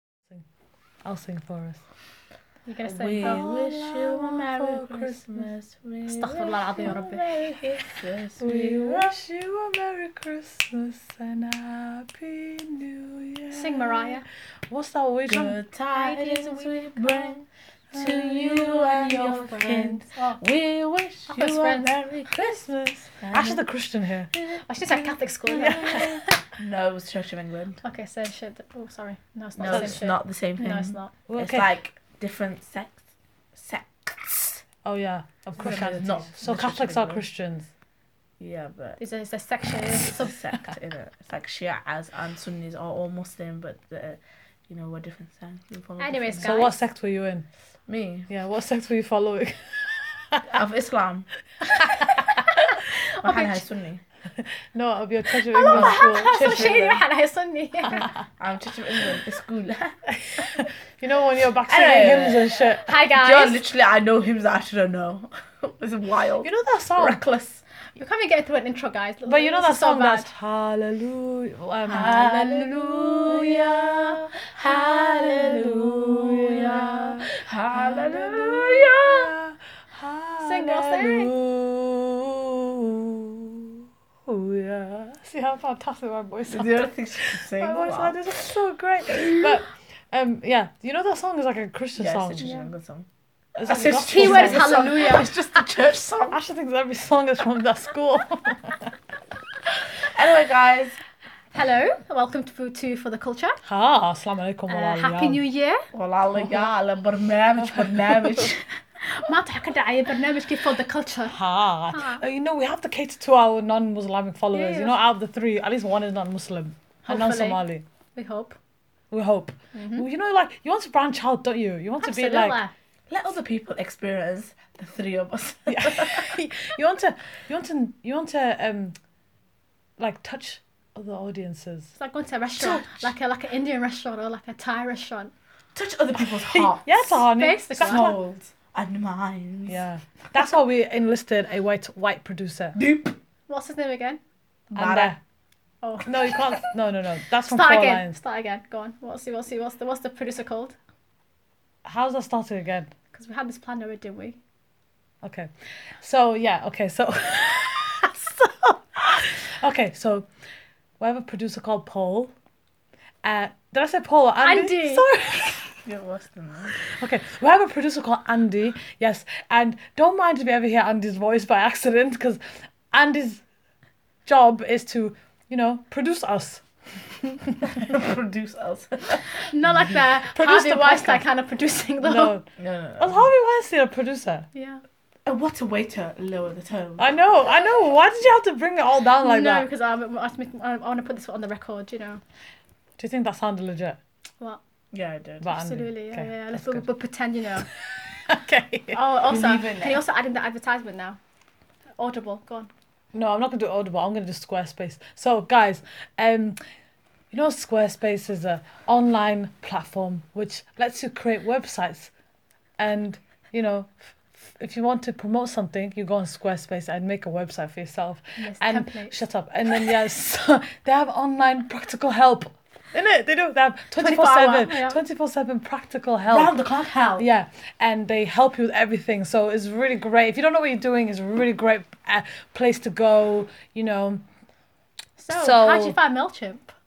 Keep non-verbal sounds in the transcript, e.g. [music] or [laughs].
I'll sing for us. You're gonna say We oh. wish you a Merry Christmas. We استغفر الله العظيم يا ربي. Merry Christmas. We wish you a Merry Christmas and a Happy New Year. Sing Mariah. What's that we Good tidings we bring to you and your friends. Oh. We wish thought you it was a friends. Merry Christmas. Actually, the Christian here. I should say Catholic school. Yeah. No, it was Church of England. okay, same shit. Oh, sorry. No, it's not. No, the same it's shit. not the same thing. No, it's not. It's like different sex. Sects. Oh yeah, of Christians. it's not So the Christian Catholics are people. Christians. Yeah, but It's a, it's [laughs] a section. it's a Sub- [laughs] sect, is it? It's like Shias and Sunnis are all Muslim, but the, you know we're different sects. We follow Anyways, different- So what sect were you in? me Yeah, what sect were you following? [laughs] of [laughs] Islam. Okay, I'm Sunni. No, of your Church of England school. so [laughs] Church of she England. راح على [laughs] سني I'm Church of England. It's [laughs] cool. You know when you're back singing Anyway. hymns and shit. Hi John, guys. literally, I know hymns that I shouldn't know. [laughs] it's wild. You know that song, Reckless. You can't even get through an intro, guys. but you know This that is so song that's bad. Hallelujah. Um, Hallelujah, hallelujah, hallelujah. Sing, girl, sing. Hallelujah. See how fantastic my voice The sounds. other thing she could sing. My voice wow. sounded so great. But um, yeah, you know that song is like a Christian Yeah, song. it's a Church of England song. It's I like a said gospel Keyword is song. [laughs] hallelujah. It's just the church song. Ashley thinks every song is from that school. Anyway, guys, Hello, welcome to Food 2 for the culture. [laughs] ha, assalamu alaikum. Uh, happy New Year. والله على برنامج برنامج. ما تحكي داعي برنامج كيف for the culture. Ha. Uh, You know, we have to cater to our non Muslim followers. You Yeah, yeah. know, out of the three, at least one is non Muslim and non Somali. We hope. We hope. Mm-hmm. Well, You know, like, you want to branch out, don't you? You want to be like. Let other people experience the three of us. [laughs] you want to. You want to. You want to, um, like, touch other audiences. It's like going to a restaurant, like a like an Indian restaurant or like a Thai restaurant. [laughs] Touch other people's hearts. Yes, honey. Basically. That's what- Souls and minds. Yeah. That's why we enlisted a white white producer. Deep. What's his name again? And, uh, Oh. no, you can't. No, no, no. That's from Start Four again. Lions. Start again. Go on. What's the what's the what's the what's the producer called? How's that starting again? Because we had this plan already, didn't we? Okay. So yeah, okay, so, [laughs] so- okay, so we have a producer called Paul. Uh did I say Paul or Andy? Andy. Sorry. [laughs] You're worse than that. Okay. We have a producer called Andy, yes. And don't mind if you ever hear Andy's voice by accident, because Andy's job is to, you know, produce us. [laughs] Produce us. Not like the Produce Harvey the Weinstein podcast. kind of producing though. No. No, no, Was Harvey Weinstein a producer? Yeah. And what a way to lower the tone. I know, I know. Why did you have to bring it all down like no, that? because I, I, I want to put this on the record. You know. Do you think that sounded legit? Well, Yeah, I did. About Andy? absolutely. Yeah, Okay, yeah. Let's that's but, good. but pretend, you know. Okay. Oh, also, Believe in can it. you also add in the advertisement now? Audible. Go on. No, I'm not gonna do Audible. I'm gonna do Squarespace. So guys, um, you know Squarespace is a online platform which lets you create websites, and you know, f- f- if you want to promote something, you go on Squarespace and make a website for yourself. Yes, and templates. shut up. And then yes, [laughs] they have online practical help. In it, they do. They have 24 hour, 7 yeah. 24 7 practical help. Round the clock hell. Yeah, and they help you with everything. So it's really great. If you don't know what you're doing, it's a really great uh, place to go. You know, So, So- how'd you find Mailchimp?